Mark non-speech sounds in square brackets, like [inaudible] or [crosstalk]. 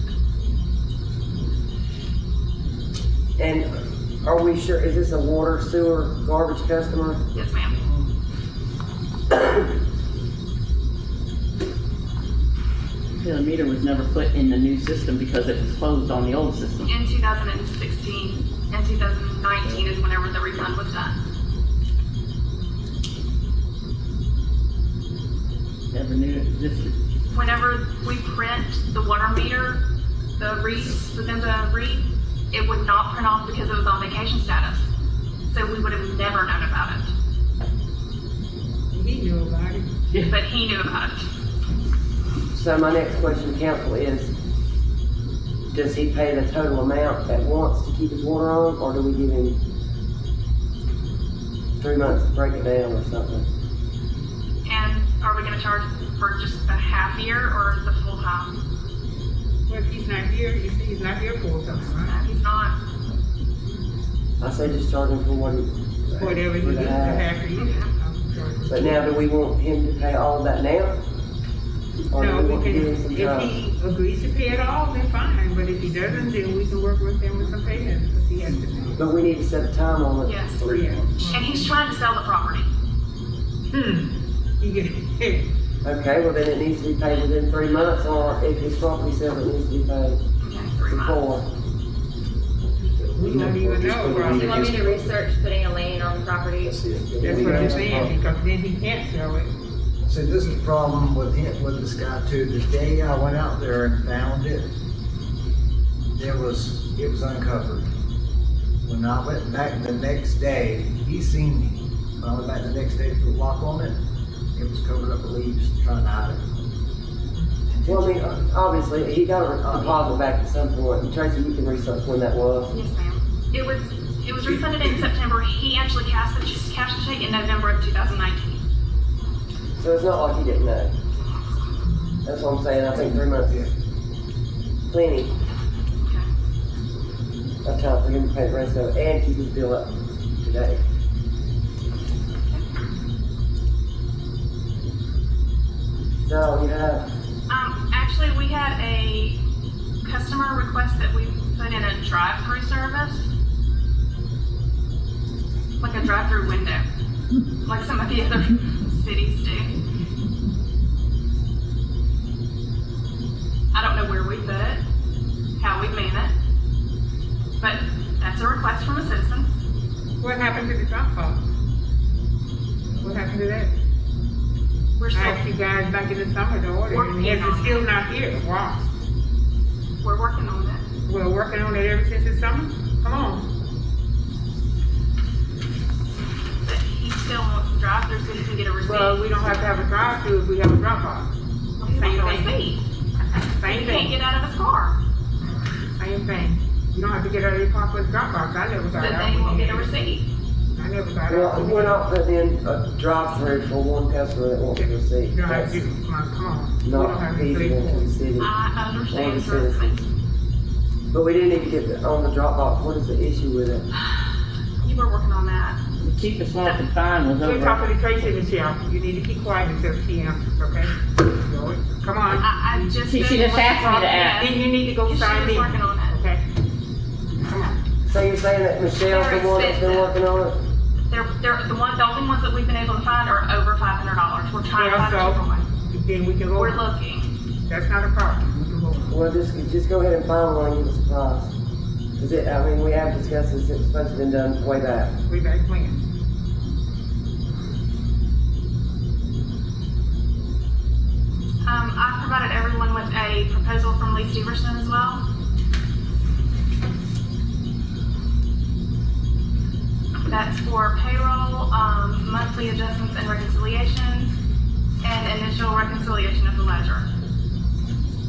And are we sure, is this a water, sewer, garbage customer? Yes, ma'am. The meter was never put in the new system because it was closed on the old system. In 2016 and 2019 is whenever the refund was done. Never knew it existed. Whenever we print the water meter, the reads for them to read, it would not print off because it was on vacation status. So we would have never known about it, He knew about it. but he knew about it. So my next question, council, is, does he pay the total amount at once to keep his water on, or do we give him three months to break it down or something? And are we going to charge for just the half year or the full time? Well, if he's not here, you see, he's not here full time, right? If He's not. I say just charge him for what he. Whatever he for gets the to half. have to eat. But now, do we want him to pay all of that now? Or do No, we we want to can, give him some if time? he agrees to pay it all, then fine, but if he doesn't, then we can work with him with some payments, because he has to pay. But we need to set a time on it. Yes. Three Yeah. months. And he's trying to sell the property. Hmm, he get, Okay, well then it needs to be paid within three months, or if his property sells, it needs to be paid Okay, three months. before. [laughs] we don't even know, You want probably. me to research putting a lane on the property? That's it. That's what I'm saying, because then he can't sell it. See, this is the problem with him, with this guy too, the day I went out there and found it, it was, it was uncovered. When I went back the next day, he seen me, when I went back the next day to put a lock on it, it was covered up with leaves, trying to hide it. Well, I mean, obviously, he got a deposit back at some point, and Tracy, you can research when that was. Yes, ma'am. It was, it was refunded in September. He actually cashed the, ch- cashed the check in November of 2019. So it's not like he didn't know. That's what I'm saying, I think three months is plenty Okay. of time for him to pay the rest of it, and keep his bill up today. So, you have, Um, actually, we had a customer request that we put in a drive-through service. Like a drive-through window, like some of the other [laughs] cities do. I don't know where we put it, how we man it, but that's a request from a citizen. What happened to the drop off? What happened to that? We're I still, asked you guys back in the summer to order, Working and yes, on it's it. still not here, wow. we're working on that. We're working on it ever since the summer, come on. But he still wants the drive-through so he can get a receipt. Well, we don't have to have a drive-through if we have a drop off. He wants Same a thing, receipt. He same can't thing, get out of his car. same thing. You don't have to get out of your car for the drop off, I never got But out. they won't get a receipt. I never got well, we're out. not putting in a uh, drive-through for one customer that wants to receive. You don't have to, come on, come on. We don't Not have to pay feasible for to the it. city. I understand, Well, it's- trust But we didn't even get the, on the Dropbox, what is the issue with it? You were working on that. The cheapest one I could find was We're over, talking to Tracy, Michelle, you need to keep quiet until she answers, okay? Come on. I, I just. She- she didn't just want asked me to talk ask. Then you need to go She sign was in. working on it. Okay. Come on. So you're saying that Michelle's the one that's been working on it? They're, they're, the one, the only ones that we've been able to find are over five hundred dollars. We're trying to Yeah, find a so- different one. Then we can go, We're looking. that's not a problem, we can go. Well, just, just go ahead and find one, and give us a price. Cause it, I mean, we have discussed this, it's supposed to have been done way back. We back when? Um, I provided everyone with a proposal from Lee Steverson as well. That's for payroll, um, monthly adjustments and reconciliations, and initial reconciliation of the ledger.